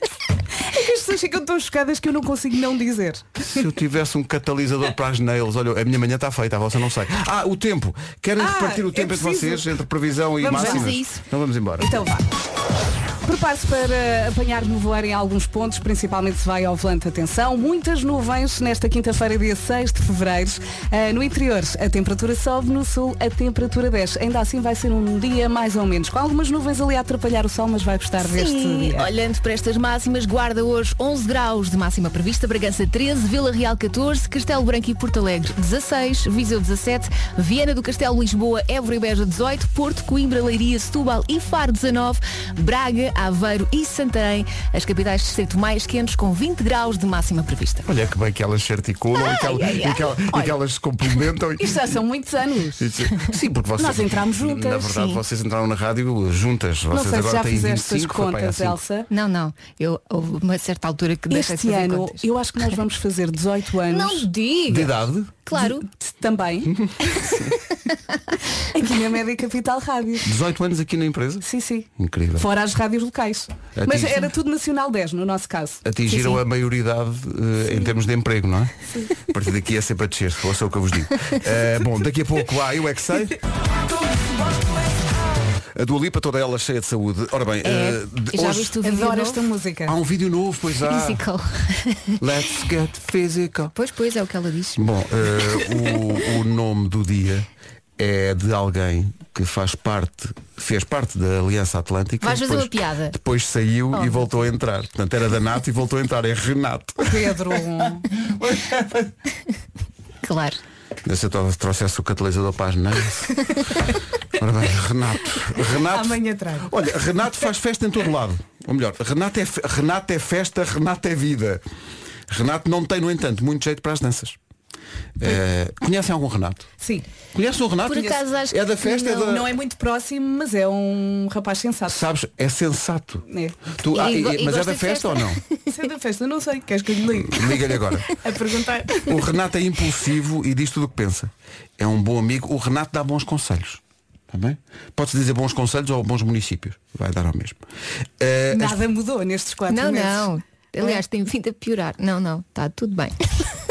É que as pessoas ficam tão chocadas que eu não consigo não dizer. se eu tivesse um catalisador para as nails, olha, a minha manhã está feita, a vossa não sei. Ah, o tempo. Querem Ah, repartir o é tempo entre preciso. vocês, entre previsão e Vamos lá. máximas? Vamos a isso. Então vamos embora. Então vá. Prepare-se para apanhar nevoeiro em alguns pontos, principalmente se vai ao volante. Atenção, muitas nuvens nesta quinta-feira, dia 6 de fevereiro. Ah, no interior, a temperatura sobe, no sul, a temperatura desce. Ainda assim, vai ser um dia mais ou menos. Com algumas nuvens ali a atrapalhar o sol, mas vai gostar deste Sim, dia. olhando para estas máximas, Guarda hoje 11 graus de máxima prevista, Bragança 13, Vila Real 14, Castelo Branco e Porto Alegre 16, Viseu 17, Viana do Castelo, Lisboa, Évora e Beja 18, Porto, Coimbra, Leiria, Setúbal e Faro 19, Braga, Aveiro e Santarém, as capitais de distrito mais quentes com 20 graus de máxima prevista. Olha que bem que elas se articulam e, que elas, ai, ai. e que elas- e que elas se complementam. e- Isto já são muitos anos. Sim, porque vocês. Nós entramos juntas, Na verdade, sim. vocês entraram na rádio uh, juntas. Vocês Não sei se agora já têm fizeste as 25, foi para aí há contas, cinco. assim, Elsa. Não, não, eu houve uma certa altura que deixei de Este fazer ano, contas. eu acho que nós vamos fazer 18 anos. Não De diga! idade? Claro, Também. Aqui na Média Capital Rádio. 18 anos aqui na empresa? Sim, sim. Incrível. Fora as rádios locais. Atinge- Mas era tudo Nacional 10, no nosso caso. Atingiram a maioridade eh, em termos de emprego, não é? A partir daqui é sempre a descer, ou sou o que eu vos digo. Eh, bom, daqui a pouco há Eu É Que Sei. A Dua Lipa, toda ela cheia de saúde. Ora bem, É. eh, de- já hoje viste o vídeo Adoro novo? esta música. há um vídeo novo, pois há. Physical. Let's get physical. Pois, pois, é o que ela diz. Bom, eh, o, o nome do dia é de alguém que faz parte, fez parte da Aliança Atlântica. Vais fazer uma piada. Depois saiu e voltou a entrar. Portanto, era da Nato e voltou a entrar. É Renato. Pedro. um- Claro. Se eu to- trouxesse o catalisador para as neiras. é? Ora bem, Renato. Renato. Amanhã trago. Olha, Renato faz festa em todo lado. Ou melhor, Renato é, fe- Renato é festa, Renato é vida. Renato não tem, no entanto, muito jeito para as danças. Eh, conhecem algum Renato? Sim. Conhece o Renato? Por acaso acho é da que festa? é da... Não é muito próximo, mas é um rapaz sensato. Sabes, é sensato. É. Tu- ah, E e- go- e mas é gosta da de festa, festa? ou não? Se é da festa, não sei. Queres que eu lhe ligue? Liga-lhe agora. A perguntar. O Renato é impulsivo e diz tudo o que pensa. É um bom amigo. O Renato dá bons conselhos. Está bem? Pode-se dizer bons conselhos ou bons municípios. Vai dar ao mesmo. Eh, Nada mudou nestes quatro Não, meses. não. Aliás, tem vindo a piorar. Não, não, está tudo bem.